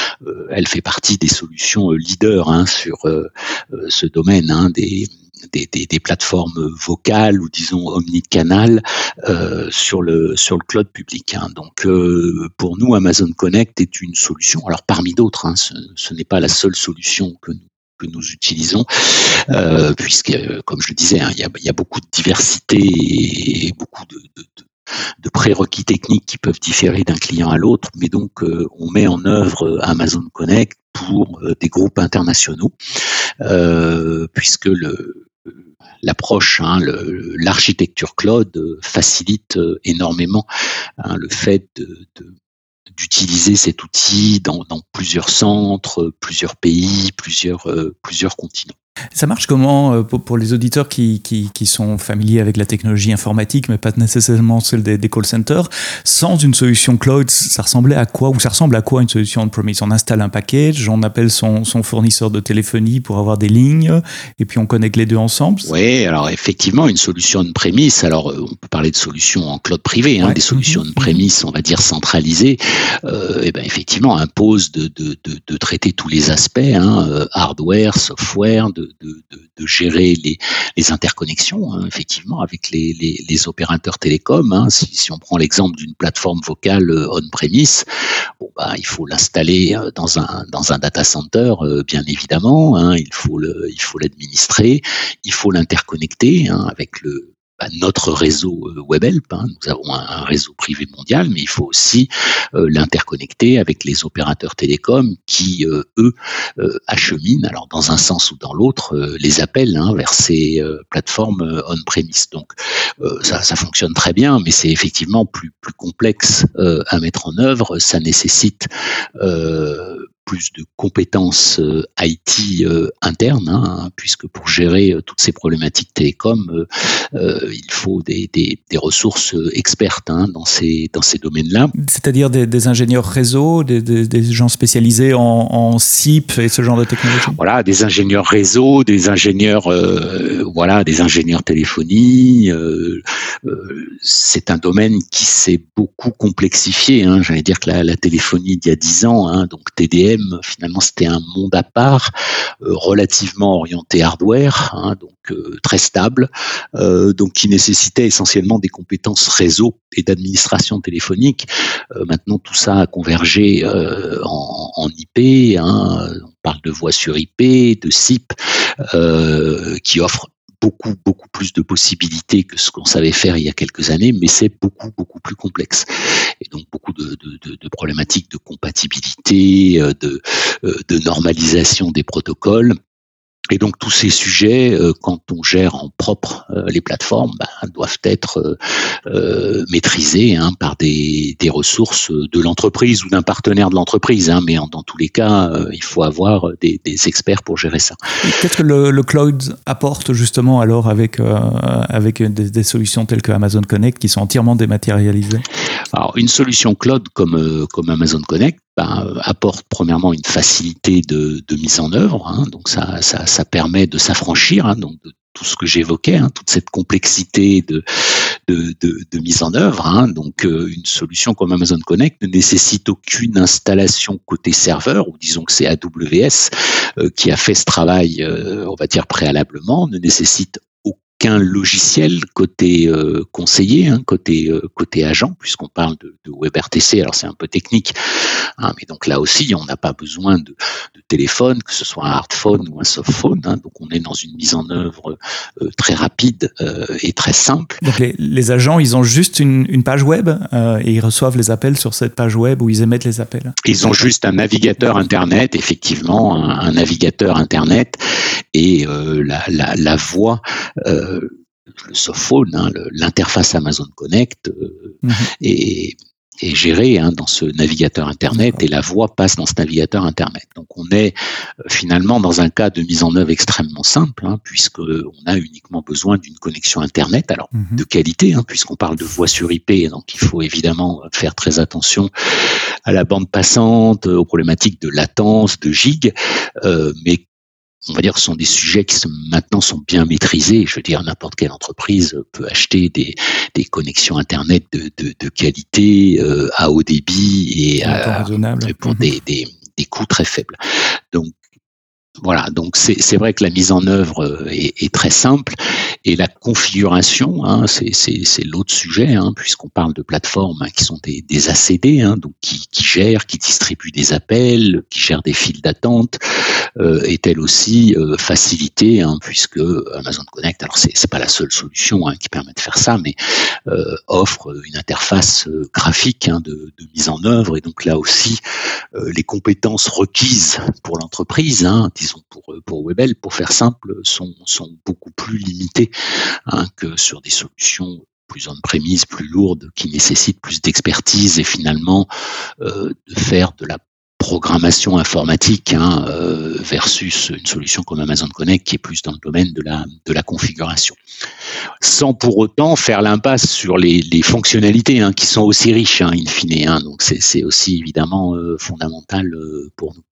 elle fait partie des solutions leaders hein, sur ce domaine des, des, plateformes vocales ou disons omnicanal euh, sur le sur cloud public. Hein. Donc euh, pour nous, Amazon Connect est une solution. Alors parmi d'autres, hein, ce, n'est pas la seule solution que nous utilisons, euh, puisque, comme je le disais, hein, il, y a, beaucoup de diversité et beaucoup de, prérequis techniques qui peuvent différer d'un client à l'autre, mais donc on met en œuvre Amazon Connect pour des groupes internationaux, puisque le, l'approche, hein, l'architecture cloud euh, facilite euh, énormément hein, le fait d'utiliser cet outil dans, plusieurs centres, plusieurs pays, plusieurs, euh, plusieurs continents. Ça marche comment euh, pour, les auditeurs qui, qui, qui, sont familiers avec la technologie informatique, mais pas nécessairement celle des, des, call centers Sans une solution cloud, ça ressemblait à quoi Ou ça ressemble à quoi une solution on-premise? On installe un package, on appelle son, son, fournisseur de téléphonie pour avoir des lignes, et puis on connecte les deux ensemble? Oui, alors effectivement, une solution on-premise, alors euh, on peut parler de solutions en cloud privé, hein, ouais. des solutions mm-hmm. on-premise, on va dire centralisées, euh, et ben effectivement impose de, de, de, de, traiter tous les aspects, hein, hardware, software, de de, gérer les, interconnexions, hein, effectivement, avec les, opérateurs télécoms. Hein. Si, on prend l'exemple d'une plateforme vocale on-premise, bon, bah, il faut l'installer dans un, dans un data center, bien évidemment. Hein. Il faut l'administrer, il faut l'interconnecter avec le bah, notre réseau euh, WebHelp. Hein. Nous avons un, réseau privé mondial, mais il faut aussi euh, l'interconnecter avec les opérateurs télécoms qui, euh, eux, acheminent, alors dans un sens ou dans l'autre, les appels hein, vers ces plateformes on-premise. Donc ça, ça, fonctionne très bien, mais c'est effectivement plus, plus complexe à mettre en œuvre. Ça nécessite plus de compétences euh, IT euh, internes, hein, puisque pour gérer euh, toutes ces problématiques télécom, il faut des, des, des ressources expertes hein, dans ces, dans ces domaines-là. C'est-à-dire des, des, ingénieurs réseau, des, gens spécialisés en, en, SIP et ce genre de technologie? Voilà, des ingénieurs réseau, des ingénieurs, euh, voilà, des ingénieurs téléphonie. Euh, c'est un domaine qui s'est beaucoup complexifié. Hein. J'allais dire que la, la téléphonie d'il y a 10 ans, donc TDM, finalement c'était un monde à part, euh, relativement orienté hardware, hein, donc euh, très stable, euh, donc qui nécessitait essentiellement des compétences réseau et d'administration téléphonique. maintenant tout ça a convergé en, IP, hein, on parle de voix sur IP, de SIP, qui offre beaucoup, beaucoup plus de possibilités que ce qu'on savait faire il y a quelques années, mais c'est beaucoup, beaucoup plus complexe. Et donc beaucoup de, de, de, de problématiques de compatibilité, euh, de, euh, de normalisation des protocoles et donc tous ces sujets, euh, quand on gère en propre euh, les plateformes, bah, doivent être euh, maîtrisés hein, par des, des, ressources de l'entreprise ou d'un partenaire de l'entreprise. Hein, mais en, dans tous les cas, il faut avoir des, des, experts pour gérer ça. Qu'est-ce que le, le, cloud apporte justement alors avec, avec des, des, solutions telles que Amazon Connect qui sont entièrement dématérialisées? Alors une solution cloud comme, comme Amazon Connect ben, apporte premièrement une facilité de, mise en œuvre. Hein, donc ça, ça, permet de s'affranchir hein, donc de tout ce que j'évoquais, hein, toute cette complexité de, de, mise en œuvre. Donc euh, une solution comme Amazon Connect ne nécessite aucune installation côté serveur, ou disons que c'est AWS euh, qui a fait ce travail, euh, on va dire préalablement, ne nécessite qu'un logiciel côté euh, conseiller, hein, côté euh, côté agent, puisqu'on parle de, de, WebRTC. Alors c'est un peu technique, hein, mais donc là aussi on n'a pas besoin de, de, téléphone, que ce soit un hardphone ou un softphone. Hein, donc on est dans une mise en œuvre euh, très rapide et très simple. Donc les, les, agents, ils ont juste une, une page web et ils reçoivent les appels sur cette page web où ils émettent les appels. Ils ont juste un navigateur internet, effectivement, un, un navigateur internet et la, la, la voix le softphone, hein, l'interface Amazon Connect euh, mhm. est, gérée hein, dans ce navigateur Internet et la voix passe dans ce navigateur Internet. Donc on est euh, finalement dans un cas de mise en œuvre extrêmement simple, hein, puisqu'on a uniquement besoin d'une connexion Internet, alors mhm. de qualité, hein, puisqu'on parle de voix sur IP, donc il faut évidemment faire très attention à la bande passante, aux problématiques de latence, de gig, euh, mais on va dire, que ce sont des sujets qui sont, maintenant sont bien maîtrisés. Je veux dire, n'importe quelle entreprise peut acheter des, des connexions Internet de, de, de qualité euh, à haut débit et à, pour mhm. des, des, des coûts très faibles. Donc, voilà, donc c'est vrai que la mise en œuvre euh, est, très simple et la configuration, hein, c'est l'autre sujet, hein, puisqu'on parle de plateformes hein, qui sont des, des ACD, hein, donc qui, qui, gèrent, qui distribuent des appels, qui gèrent des files d'attente, euh, est elle aussi euh, facilitée, puisque Amazon Connect, alors c'est pas la seule solution qui permet de faire ça, mais offre une interface graphique de, de, mise en œuvre, et donc là aussi, les compétences requises pour l'entreprise, hein, disons pour pour Webel, pour faire simple, sont, sont beaucoup plus limitées hein, que sur des solutions plus on-premise, plus lourdes, qui nécessitent plus d'expertise et finalement euh, de faire de la programmation informatique hein, euh, versus une solution comme Amazon Connect qui est plus dans le domaine de la, de la configuration. Sans pour autant faire l'impasse sur les, fonctionnalités hein, qui sont aussi riches, in fine. Donc c'est aussi évidemment euh, fondamental euh, pour nous.